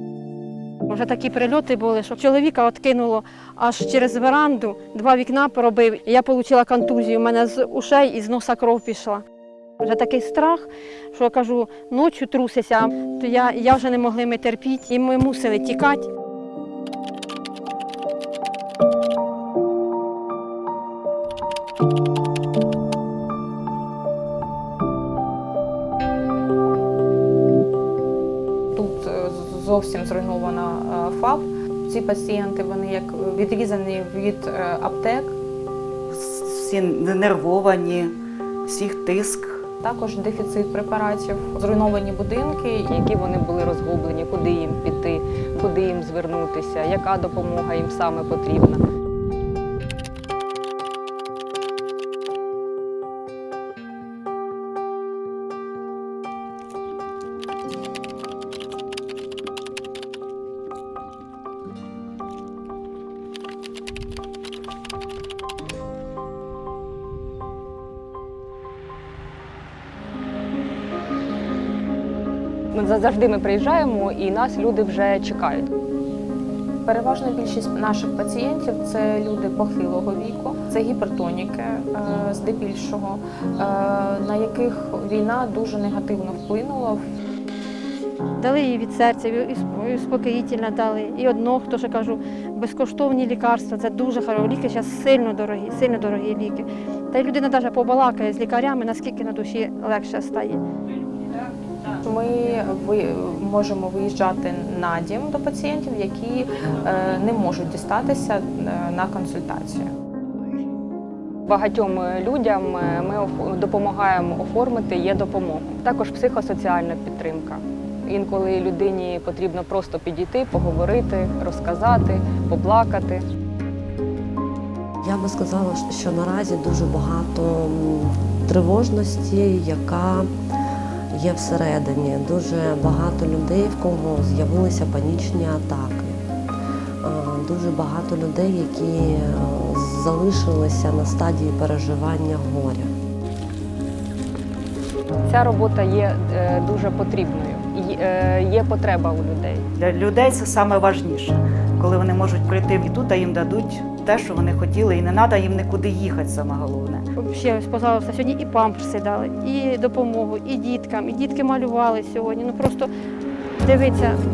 Вже такі прильоти були, що чоловіка откинуло аж через веранду, два вікна поробив. Я отримала контузію. У мене з ушей і з носа кров пішла. Вже такий страх, що я кажу, ночі трусися, то я, я вже не могли ми терпіти, і ми мусили тікати. Тут зовсім зруйнована е, ФАП. Ці пацієнти вони як відрізані від е, аптек. всі нервовані, всіх тиск. Також дефіцит препаратів, зруйновані будинки. які вони були розгублені, куди їм піти, куди їм звернутися, яка допомога їм саме потрібна. Завжди ми приїжджаємо, і нас люди вже чекають. Переважна більшість наших пацієнтів це люди похилого віку, це гіпертоніки е, здебільшого, е, на яких війна дуже негативно вплинула. Дали їй від серця, і сп- і успокоїтельне дали. І одно, хто ж кажу, безкоштовні лікарства. Це дуже хороші. Ліки зараз сильно дорогі, сильно дорогі ліки. Та й людина навіть побалакає з лікарями, наскільки на душі легше стає. Ми ви- можемо виїжджати на дім до пацієнтів, які е, не можуть дістатися е, на консультацію. Багатьом людям е, ми допомагаємо оформити є допомогу. Також психосоціальна підтримка. Інколи людині потрібно просто підійти, поговорити, розказати, поплакати. Я би сказала, що наразі дуже багато тривожності, яка є всередині. Дуже багато людей, в кого з'явилися панічні атаки. Дуже багато людей, які е, залишилися на стадії переживання горя. Ця робота є е, дуже потрібною. Є- е, потреба у людей. Для людей це саме важніше, коли вони можуть прийти і тут, а їм дадуть те, що вони хотіли, і не треба їм нікуди їхати, саме головне. Ще пожалуйста, сьогодні і памперси дали, і допомогу, і діткам, і дітки малювали сьогодні. Ну просто дивиться,